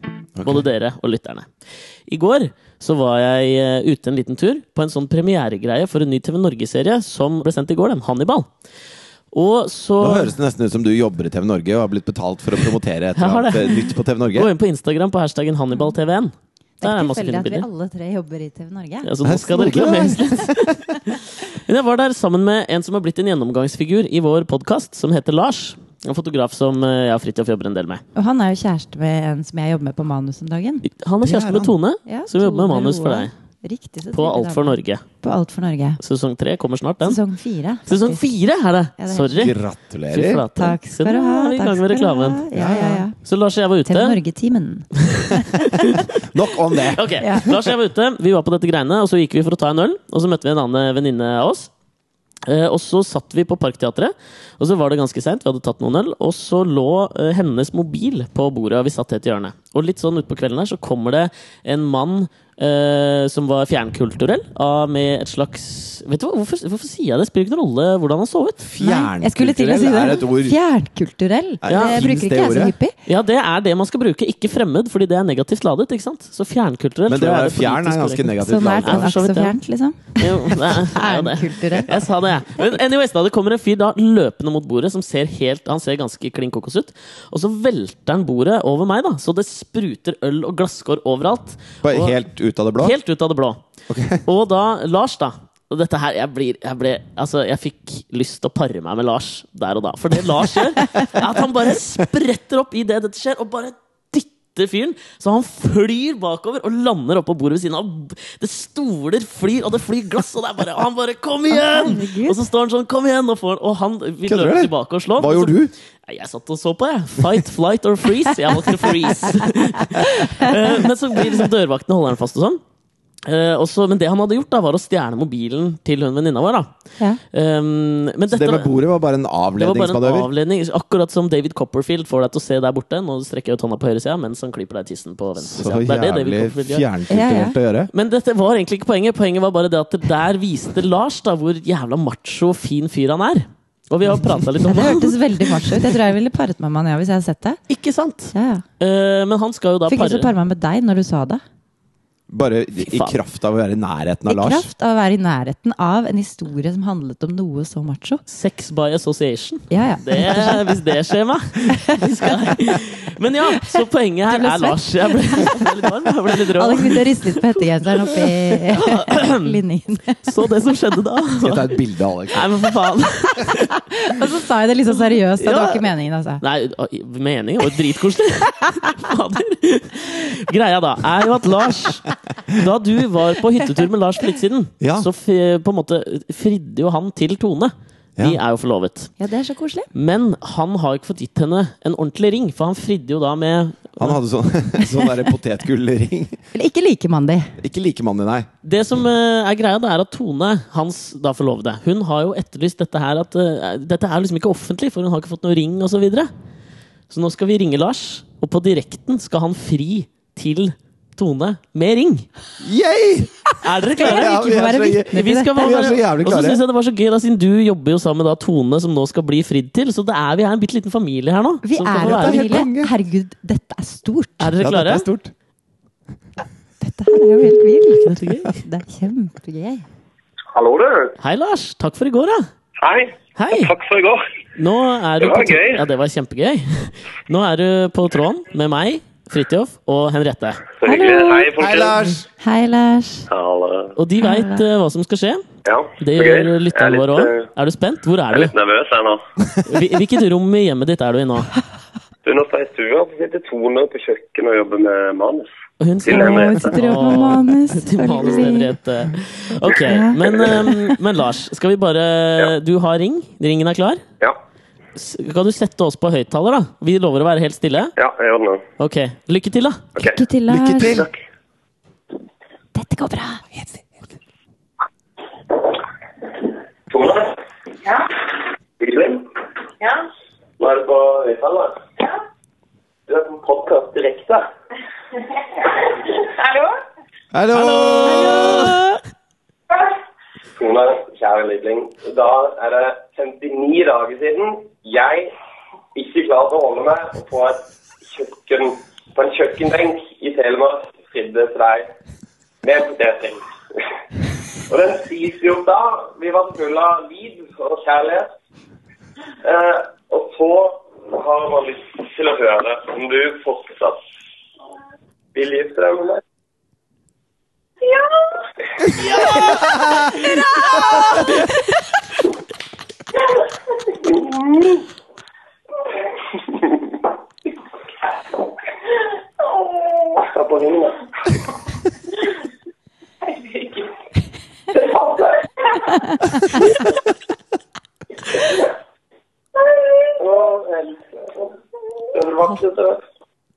Både dere og lytterne. I går så var jeg eh, ute en liten tur på en sånn premieregreie for en ny TV Norge-serie som ble sendt i går, den. Hannibal. Og så Nå høres det nesten ut som du jobber i TV Norge og har blitt betalt for å promotere et Jeg har eller det. annet nytt på TV Gå Norge. inn på Instagram på hashtaggen HannibalTVN. Det Der er er ikke masse tilfeldig fine at vi bilder. alle tre jobber i TV Norge. Altså, Nei, nå skal det snodig, da. reklameres litt. Men jeg var der sammen med en som har blitt en gjennomgangsfigur i vår podkast, som heter Lars. En fotograf som eh, jeg og Fridtjof jobber en del med. Og han er jo kjæreste med en som jeg jobber med på manus om dagen. Han er Det er kjæreste med han. Tone, Ja, som jobber med Tone manus for Roa. deg. Riktig, så På trivelig Alt for dame. Norge. På Alt for Norge. Sesong tre kommer snart, den. Sesong fire. faktisk. Sesong fire er det! Ja, det er Sorry. Fy Gratulerer. flate. Takk Så skal du nå ha. er vi i takk gang med skal du ha. reklamen. Ja, ja, ja. Så Lars og jeg var TV ute. Norge-timen. Nok om det. Ok, Ja. Lars og jeg var ute, vi var på dette greiene, og så gikk vi for å ta en øl. Og så møtte vi en annen venninne av oss. Eh, og så satt vi på Parkteatret, og så var det ganske seint. Vi hadde tatt noen øl, og så lå eh, hennes mobil på bordet, og vi satt helt i hjørnet. Og litt sånn utpå kvelden her så kommer det en mann eh, som var fjernkulturell, av med et slags Vet du hva, hvorfor, hvorfor sier jeg det? Spiller ikke noen rolle hvordan han så ut. Nei, jeg skulle til å si Fjernkulturell er et ord. Fjernkulturell. Ja, det finnes bruker det ikke jeg så ordet? hyppig. Ja, det er det man skal bruke, ikke fremmed, fordi det er negativt ladet. ikke sant? Så fjernkulturell Men tror det jeg var det fjern er politisk Sånn ganske korrekte. Så negativt. nært Ja, og for akk så så vidt, ja. fjernt, liksom. Jo, det er jo det. Fjernkulturell. Jeg sa det, jeg. Men anyways, da, det kommer en fyr da løpende mot bordet som ser helt Han ser ganske klin kokos ut. Og så velter han bordet over meg, da. Så det spruter øl og glasskår overalt. Bare Og- Helt ut av det blå? Helt ut av det blå. Og da Lars, da. Og dette her, jeg blir, jeg ble, altså jeg fikk lyst til å pare meg med Lars der og da. For det Lars gjør, er at han bare spretter opp i det dette skjer, og bare dytter fyren. Så han flyr bakover og lander oppå bordet ved siden av. Det stoler flyr, og det flyr glass, og det er bare, og han bare 'kom igjen!' herregud. Og så står han sånn 'kom igjen', og, får, og han vil Kødder du, løpe eller? tilbake og slå. Hva Og så- gjorde du? Nei, Jeg satt og så på, jeg. Fight, flight or freeze. Jeg valgte freeze. Eh, Men så blir liksom dørvakten holder den fast og sånn. Eh, og så- men det han hadde gjort, da var å stjele mobilen til hun venninna vår. da Ja. um, men Så dette, det med bordet var bare en det var bare en avledningsmanøver? avledning. Akkurat som David Copperfield får deg til å se der borte. Nå strekker jeg ut hånda på høyre sida mens han klyper deg i tissen på venstre Så sida. Det er det David jævlig Copperfield gjør. fjernkulturelt å gjøre. Men dette var egentlig ikke poenget. Poenget var bare det at det der viste Lars da hvor jævla macho og fin fyr han er. Og vi har prata litt om det. Det hørtes veldig macho ut. Jeg tror jeg ville paret meg med han ja, hvis jeg hadde sett det. Ikke sant? Ja, ja. Eh, men han skal jo da Fikk lyst til pare å pare meg med deg når du sa det. Bare i i faen. kraft av å være i nærheten av I Lars. kraft av å være i nærheten av en historie som handlet om noe så macho. Sex by association. Ja, ja. Det, hvis det skjer meg. Vi skal- Men ja, så poenget her Du ble er svett. Lars. Jeg ble, jeg ble litt varm. Jeg ble litt rå. Alex begynte å riste litt på hettegenseren oppi linjen. Så det som skjedde da Skal jeg ta et bilde, Alex? Nei, men for faen. Og så sa jeg det litt sånn seriøst. at Det Ja. var ikke meningen, altså. Nei, meningen var jo dritkoselig. Fader. Greia da er jo at Lars Da du var på hyttetur med Lars for litt siden, Ja. så f- på en måte fridde jo han til Tone. De er jo forlovet. Ja, det er så koselig. Men han har ikke fått gitt henne en ordentlig ring, for han fridde jo da med Han hadde sånn, sånn derre potetgullring. Eller ikke like mandig. Ikke likemann i nei. Det som eh, er greia, det er at Tone, hans da forlovede, hun har jo etterlyst dette her at eh, Dette er liksom ikke offentlig, for hun har ikke fått noen ring, og Så, videre. så nå skal vi ringe Lars, og på direkten skal han fri til Tone med ring. Yay! Er dere Jeg klare? Ja, vil ikke få vi er så- være vitne Vi til skal dette. bare, Vi er så og jævlig så klare. synes jeg det var så gøy da, Siden du jobber jo sammen med da Tone, som nå skal bli fridd til. Så det er, vi er en bitte liten familie her nå. Vi som er skal få jo være- det helt familie. konge. Herregud, dette er stort. er dere Ja, dette klare? er stort. Dette her er jo helt vilt. Er dette gøy? Det er kjempegøy. Hallo, du. Hei, Lars. Takk for i går, da. Hei. Hei. Takk for i går. Nå er du Det var på tr- gøy. Ja, det var kjempegøy. Nå er du på tråden med meg, Fridtjof og Henriette. Så hyggelig. Hallo. Hei, Hei, folkens. Lars! Hei, Lars. Hallo. Og de veit hva som skal skje. Ja, Det så gjør gøy. lytterne Jeg er våre litt, òg. eh, Er du spent? Hvor Jeg er er du? litt nervøs her nå. Hvi- Hvilket rom i hjemmet ditt er du i nå? Du, nå står jeg i stua og sitter Tone på kjøkkenet og jobber med manus. Og Hun Å, Til Henriette. jeg sitter og jobber med Å, manus. til manus, selvfølgelig. Henriette. Ok, men, ehm, men Lars, skal vi bare Du har ring. Ringen er klar. Ja, S- Kan du sette oss på høyttaler, da? Vi lover å være helt stille. ja jeg gjør det nå. Ok, Lykke til, da. Ok. Lykke til, Lykke Lars. til! Takk. Dette går bra. Tone? Ja? Hyggelig. høyttaler. Du er på podkast direkte. Hallo? Hallo! Tone, kjære Lidling. Da er det 59 dager siden jeg ikke klarte å holde meg på, et kjøkken, på en kjøkkenbenk i Telemark fridde til deg med en potetring. Og den spiste jo opp da. Vi var fulle av liv og kjærlighet. Eh, og så har man lyst til å høre om du fortsatt vil gifte deg med meg. Ja! Åh, Ta på ringen, da. herregud. Å, helvete. Den vakreste.